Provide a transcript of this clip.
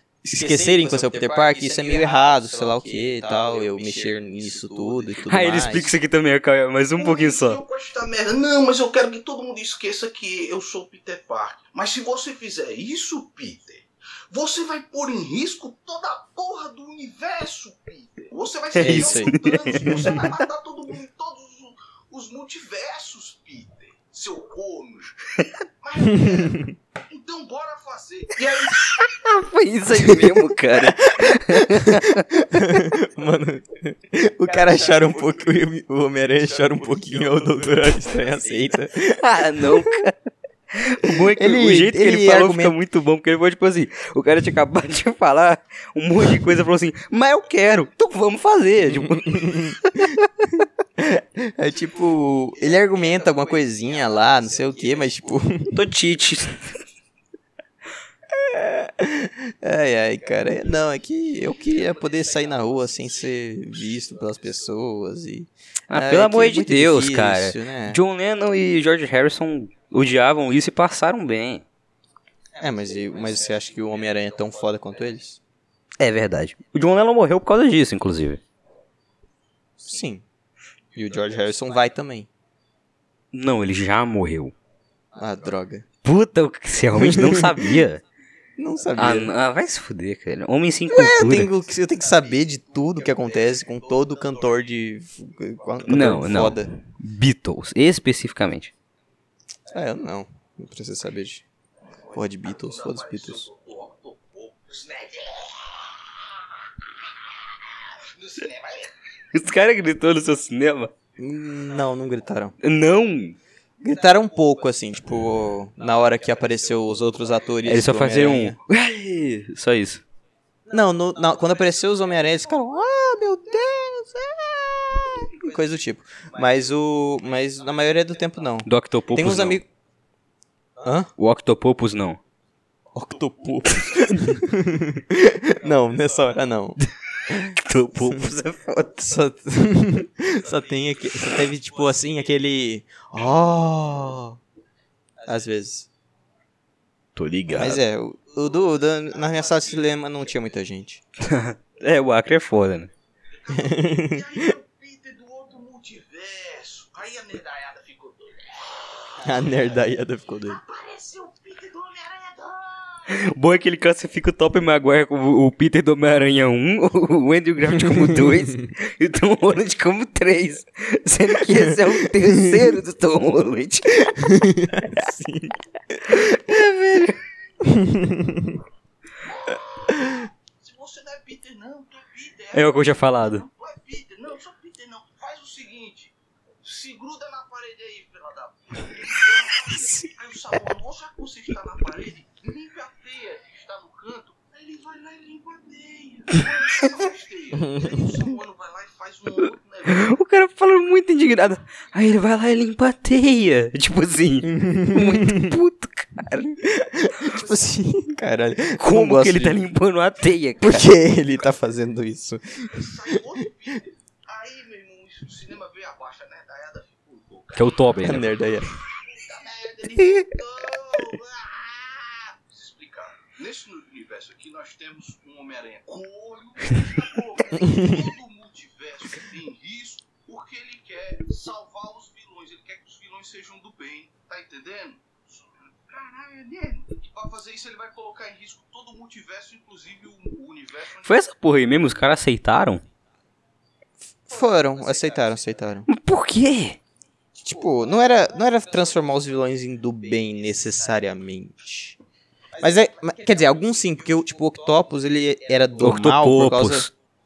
esquecerem que você é o Peter Parker, isso é meio errado, sei lá o que e tal, eu mexer nisso tudo e tudo mais. Ah, ele explica isso aqui também, Caio, mas um pouquinho só. Eu gosto da merda. Não, mas eu quero que todo mundo esqueça que eu sou o Peter Parker. Mas se você fizer isso, Peter, você vai pôr em risco toda a porra do universo, Peter. Você vai ser É isso aí. o Thanos, você vai matar todo mundo em todos os, os multiversos, Peter. Seu corno. Mas eu quero. então bora fazer. E aí Foi isso aí mesmo, cara. Mano, o cara chora um pouco, o Homem-Aranha chora um pouquinho, o Doutor Estranho aceita. ah, não, cara. O, bom é que Ele- o jeito que ele, ele falou argumenta- fica muito bom, porque ele foi tipo assim, o cara tinha acabado de falar um monte de coisa, falou assim, mas eu quero, então vamos fazer. Tipo, É tipo, ele argumenta alguma coisinha lá, não sei o que, mas tipo... tô tite. Ai, ai, cara. É, Não, é que eu queria poder sair na rua sem ser visto pelas pessoas e... Ah, É, pelo que amor é de muito Deus, difícil, cara. né? John Lennon e George Harrison odiavam isso e passaram bem. É, mas, e- mas você acha que o Homem-Aranha é tão foda quanto eles? É verdade. O John Lennon morreu por causa disso, inclusive. Sim. E o George Harrison vai também. Não, ele já morreu. Ah, droga. Puta, você realmente não sabia. Não Ah, sabia. n- ah, vai se fuder, cara. Homem sem cultura. Eu tenho, que- eu tenho que saber de tudo que acontece com todo cantor de. com- cantor Não, não. foda. Beatles, especificamente. É, eu não. Não preciso saber de Porra de Beatles, foda-se Beatles. No cinema. Esse cara gritou no seu cinema? Hum, Não, não gritaram. Não! Gritaram um pouco, assim, tipo, na hora que apareceu os outros atores. Ele só do fazia um. Homem-Aranha. "Ué!" Só isso. Não, no- na- quando apareceu os Homem-Aranha, eles ficaram, ah, meu Deus, ah", e coisa do tipo. Mas o. Mas na maioria do tempo não. Do Octopopus. Tem uns não. amigos. Hã? O Octopopus não. Octopus. não, nessa hora não. Octopopus é foda. Só, só tem aqui. Só teve, tipo, assim, aquele. Oh! Às vezes. Tô ligado. Mas é, o, o do, o da- na minha sala de cinema não tinha muita gente. é... o Acre é foda, né? E aí é o Peter do outro multiverso. Aí a medalhada ficou doida. A nerdaiada ficou doida. Apareceu o Peter do Homem-Aranha Bom é que ele classifica o Top Maguire como o Peter do Homem-Aranha 1, o Andrew Grant como 2 e o Tom Holland como 3. Sendo que esse é o terceiro do Tom Holland. Se você não é Peter, não, tu é Peter. É o que eu tinha falado. Não é Peter, não, sou Peter, não. Faz o seguinte. Se gruda na parede aí, filha da puta. Aí o sabão mostra a custa está na parede, limpa a teia que está no canto. Aí ele vai lá e limpa a teia. Aí ele faz teia. Aí o Samuano vai lá e faz um outro negócio. O cara falando muito indignado. Aí ele vai lá e limpa a teia. Tipo assim, muito puto, cara. Tipo assim, caralho. eu não Como gosto que ele de- tá limpando a teia? Por que ele tá fazendo isso? Sai outro Peter. Aí, meu irmão, isso, o cinema veio abaixo, né? Daí ela ficou louca. Que é o Top, A nerdaiada. Preciso explicar. "Ah!" Nesse universo aqui nós temos um Homem-Aranha com olho na boca. Todo multiverso tem risco porque ele quer salvar os vilões. Ele quer que os vilões sejam do bem. Tá entendendo? Caralho, né? E pra fazer isso ele vai colocar em risco todo o multiverso, inclusive o universo. onde Foi essa porra aí mesmo? Os caras aceitaram? Foram, aceitaram, aceitaram. Mas Por quê? Tipo, não era, não era transformar os vilões em do bem necessariamente. Mas é. mas- Quer dizer, alguns sim, porque o tipo, o Octopus ele era do mal por causa.